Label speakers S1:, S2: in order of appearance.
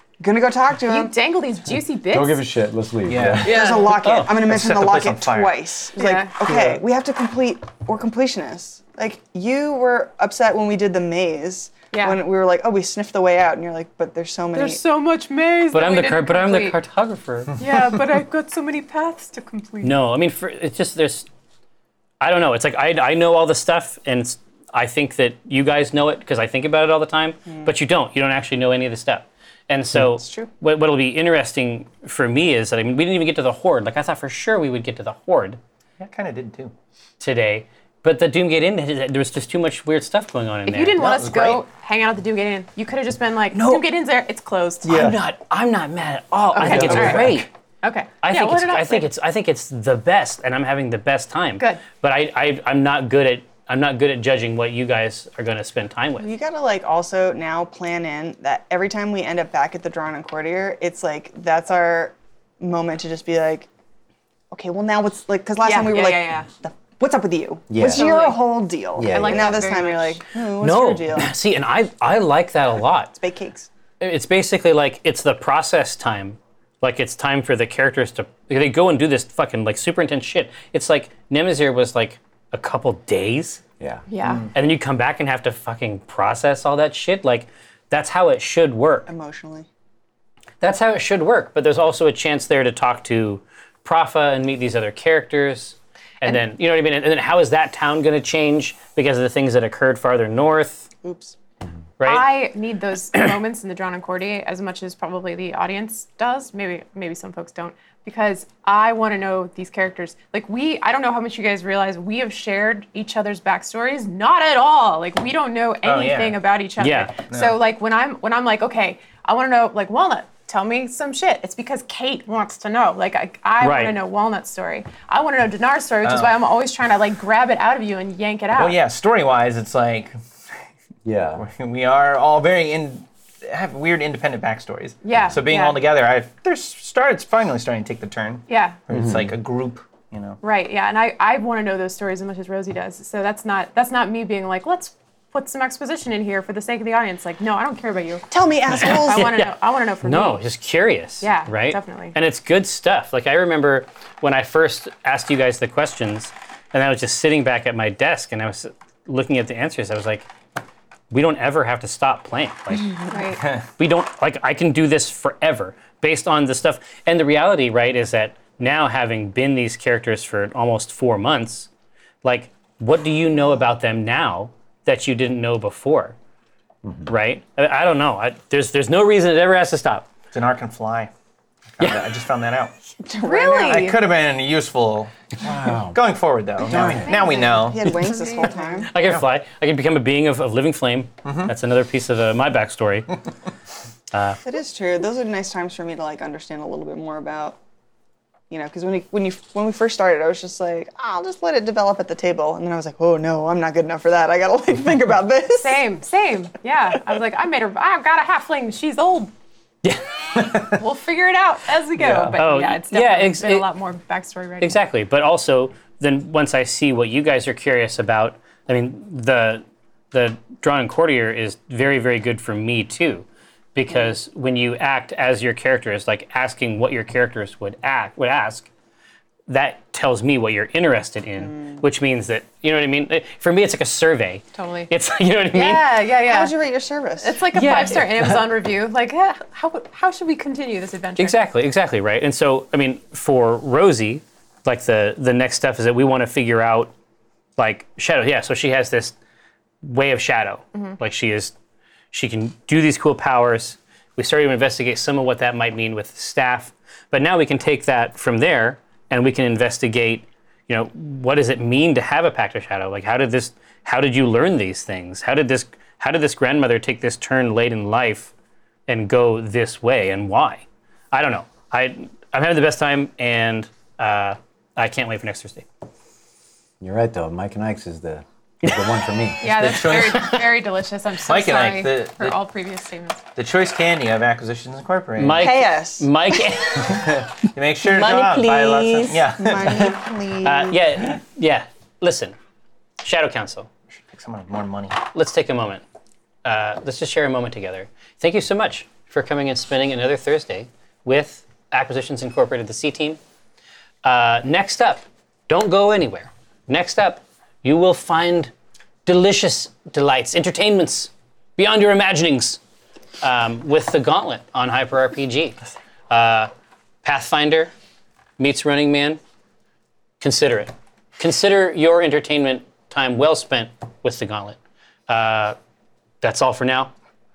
S1: gonna go talk to
S2: You
S1: him.
S2: dangle these juicy bits.
S3: Don't give a shit. Let's leave.
S4: Yeah.
S1: There's a locket. I'm gonna
S4: Let's
S1: mention
S4: Oh, set
S1: the
S4: the place on
S1: locket
S4: fire.
S1: twice. It's
S2: Yeah.
S1: like, okay, we have to complete, we're completionists. Like, you were upset when we did the maze.
S2: Yeah.
S1: When we were like, oh, we sniffed the way out. And you're like, but there's so many.
S2: There's so much maze.
S5: But
S2: that
S5: I'm
S2: we
S5: the car-
S2: didn't
S5: but I'm the
S2: complete.
S5: cartographer.
S2: Yeah, but I've got so many paths to complete.
S5: No, I mean for, it's just there's I don't know. It's like I I know all the stuff and it's- I think that you guys know it because I think about it all the time, but you don't. You don't actually know any of the stuff. And so
S1: true.
S5: what what'll be interesting for me is that I mean we didn't even get to the horde. Like I thought for sure we would get to the horde
S4: I kind of did too.
S5: today. But the Doomgate Inn, there was just too much weird stuff going on in there.
S2: You didn't want us
S4: was
S2: to go
S4: great.
S2: hang out at the Doomgate Inn. You could have just been like,
S5: No.
S2: Doomgate Inn's there. It's closed.
S5: I'm not. I'm not mad at all. I think it's
S2: all right.
S5: great.
S2: Okay.
S5: I
S2: Yeah,
S5: think
S2: well,
S5: it's,
S2: they're not
S5: I think
S2: great.
S5: it's I think it's the best, and I'm having the best time.
S2: Good.
S5: But I, I I'm not good at I'm not good at judging what you guys are going to spend time with.
S1: You gotta like also now plan in that every time we end up back at the Drawn and Courtier, it's like that's our moment to just be like, okay, well now what's like? Because last
S2: Yeah,
S1: time we were
S2: yeah,
S1: like,
S2: yeah, yeah.
S1: The, what's up with you?
S3: Yeah.
S1: What's your
S2: Totally.
S1: whole deal?
S3: Yeah, I like
S1: and now
S2: that
S1: this
S2: very
S1: time you're
S2: much.
S1: like, hmm, what's
S5: no,
S1: your deal?
S5: see, and I I like that a lot.
S1: Bake cakes.
S5: It's basically like it's the process time, like it's time for the characters to they go and do this fucking like super intense shit. It's like Nemazir was like a couple days.
S3: Yeah.
S2: Yeah.
S5: and then you come back and have to fucking process all that shit. Like, that's how it should work.
S1: Emotionally.
S5: That's how it should work. But there's also a chance there to talk to Profa and meet these other characters. And, then, you know what I mean? And, and then how is that town going to change because of the things that occurred farther north,
S1: Oops.
S5: right?
S2: I need those moments in the Drawn and Cordy as much as probably the audience does. Maybe maybe some folks don't because I want to know these characters. Like we, I don't know how much you guys realize we have shared each other's backstories. Not at all. Like we don't know
S4: yeah.
S2: anything about each other.
S5: Oh, Yeah.
S2: So like when I'm when I'm like okay, I want to know like Walnut. Tell me some shit. It's because Kate wants to know. Like I, I want
S5: Right. Oh.
S2: to know Walnut's story. I want to know Dinar's story, which is why I'm always trying to like grab it out of you and yank it out.
S4: Well, yeah, story wise, it's like
S3: Yeah.
S4: we are all very in have weird independent backstories.
S2: Yeah,
S4: So being
S2: yeah.
S4: all together, I there's start it's finally starting to take the turn.
S2: Yeah.
S5: Mm.
S4: Where It's like a group, you know.
S2: Right. Yeah. And I, I want to know those stories as much as Rosie does. So that's not that's not me being like, let's put some exposition in here for the sake of the audience. Like, no, I don't care about you.
S1: Tell me, assholes.
S2: I want to know. I want to know for
S5: No,
S2: me.
S5: just curious.
S2: Yeah,
S5: right.
S2: definitely.
S5: And it's good stuff. Like I remember when I first asked you guys the questions, and I was just sitting back at my desk and I was looking at the answers. I was like, we don't ever have to stop playing. Like
S2: Right.
S5: we don't like I can do this forever based on the stuff. And the reality, right, is that now having been these characters for almost four months, like what do you know about them now that you didn't know before? Right? I, I don't know. I, there's there's no reason it ever has to stop.
S4: It's an arc and fly. I, found that- I just found that out.
S2: really?
S4: It could have been useful. Going forward, though, now, we- now we know.
S1: He had wings this whole time.
S5: I can fly. I can become a being of, of living flame. That's another piece of uh, my backstory.
S1: That is true. Those are nice times for me to like understand a little bit more about, you know, because when you, when you when we first started, I was just like, I'll just let it develop at the table, and then I was like, oh no, I'm not good enough for that. I gotta like think about this.
S2: Same. Same. Yeah. I was like, I made her. I've got a halfling. She's old. Yeah. we'll figure it out as we go. But
S5: Oh,
S2: yeah, it's
S5: yeah,
S2: definitely
S5: ex-
S2: been
S5: it-
S2: a lot more backstory ready.
S5: Exactly. But also, then once I see what you guys are curious about, I mean, the the drawn courtier is very, very good for me too, because when you act as your characters, like asking what your characters would act would ask, that tells me what you're interested in,
S2: Mm.
S5: which means that you know what I mean. Eh, For me, it's like a survey.
S2: Totally.
S5: It's you know what I mean.
S2: Yeah, yeah, yeah.
S1: How would you rate your service?
S2: it's like a
S5: Yeah.
S2: five star Amazon review. Like, eh, how, how should we continue this adventure?
S5: Exactly, exactly, right. And so, I mean, for Rosie, like the the next step is that we want to figure out like shadow. Yeah, so she has this way of shadow. Like she is she can do these cool powers. We started to investigate some of what that might mean with staff, but now we can take that from there and we can investigate, you know, what does it mean to have a pact of shadow? Like how did this how did you learn these things? How did this how did this grandmother take this turn late in life and go this way and why? I don't know. I I'm having the best time and uh, I can't wait for next Thursday.
S3: You're right, though. Mike and Ike's is the, is the one for me.
S2: Yeah, that's very, very delicious. I'm so
S4: Mike and
S2: sorry
S4: Ike, the-
S2: for
S4: the-
S2: all previous statements.
S4: The choice candy of Acquisitions Incorporated.
S5: Mike,
S1: Pay us.
S5: Mike,
S4: You make sure to go
S6: Money,
S4: out and buy lots of.
S6: please.
S4: Yeah.
S1: Money, please.
S5: uh, yeah, yeah. Listen, Shadow Council.
S4: Pick someone with more money.
S5: Let's take a moment. Uh, let's just share a moment together. Thank you so much for coming and spending another Thursday with Acquisitions Incorporated, the C Team. Uh, next up, don't go anywhere. Next up, you will find delicious delights, entertainments beyond your imaginings um, with the Gauntlet on Hyper RPG. Uh, Pathfinder meets Running Man. Consider it. Consider your entertainment time well spent with the Gauntlet. Uh, that's all for now.